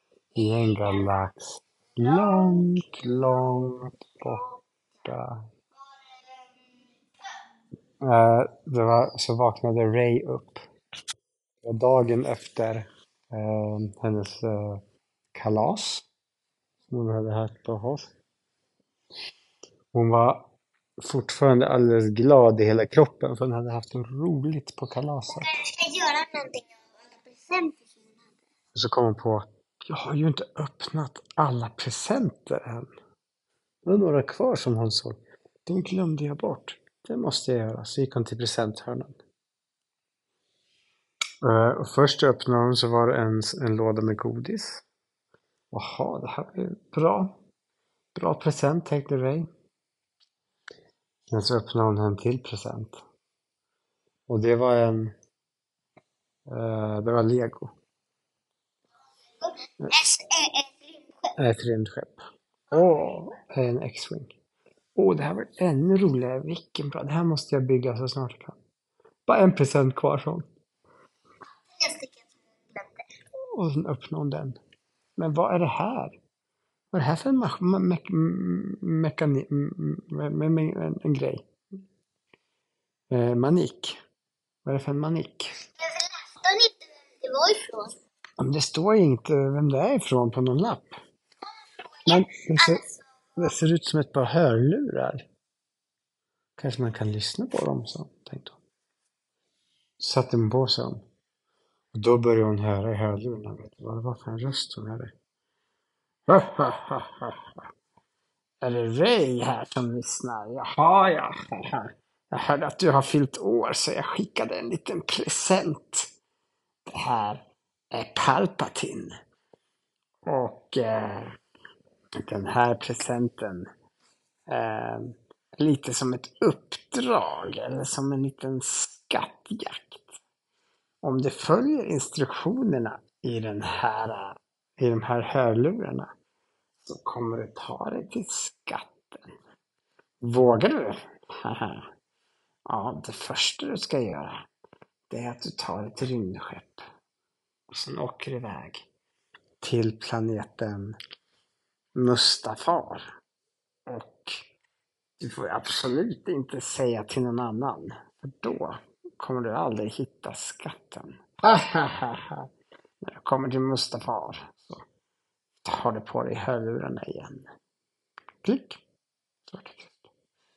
i en galax långt, långt borta. Eh, det var, så vaknade Ray upp. Var dagen efter eh, hennes eh, kalas som hon hade haft på oss. Hon var fortfarande alldeles glad i hela kroppen för hon hade haft roligt på kalaset. Jag ska göra någonting av alla presenter som hon hade. Och så kom hon på, jag har ju inte öppnat alla presenter än. Det var några kvar som hon såg. De glömde jag bort. Det måste jag göra. Så gick hon till presenthörnan. Eh, och först öppnade hon så var det en, en låda med godis. Jaha, det här ju bra. Bra present tänkte Ray. Sen så öppnade hon en till present. Och det var en... eh, det var lego. Rymdskepp. Ett rymdskepp. Åh, en X-Wing. Åh, det här var ännu roligare. Vilken bra. Det här måste jag bygga så snart jag kan. Bara en present kvar glömde. Och sen öppnade hon den. Men vad är det här? Vad är det här för en, ma- ma- mek- m- mekani- m- m- m- m- en, grej? Eh, manik. Vad är det för en manik? Så läste hon inte vem det var ifrån. Men Det står ju inte vem det är ifrån på någon lapp. Men det ser, Alltså, det ser ut som ett par hörlurar. Kanske man kan lyssna på dem, så tänkte hon. Satte hon på sig dem. Och då började hon höra i hörlurarna. Vet du vad det var för en röst hon hörde? Är det Ray här som lyssnar? Jaha, ja. Jag hörde att du har fyllt år så jag skickade en liten present. Det här är Palpatine. Och eh, den här presenten eh, lite som ett uppdrag eller som en liten skattjakt. Om du följer instruktionerna i, den här, i de här hörlurarna så kommer du ta dig till skatten. Vågar du? Haha. ja, det första du ska göra det är att du tar ett rymdskepp och sen åker iväg till planeten Mustafar. Och du får absolut inte säga till någon annan, för då kommer du aldrig hitta skatten. När du kommer till Mustafar så tar du på dig hörlurarna igen. Klick!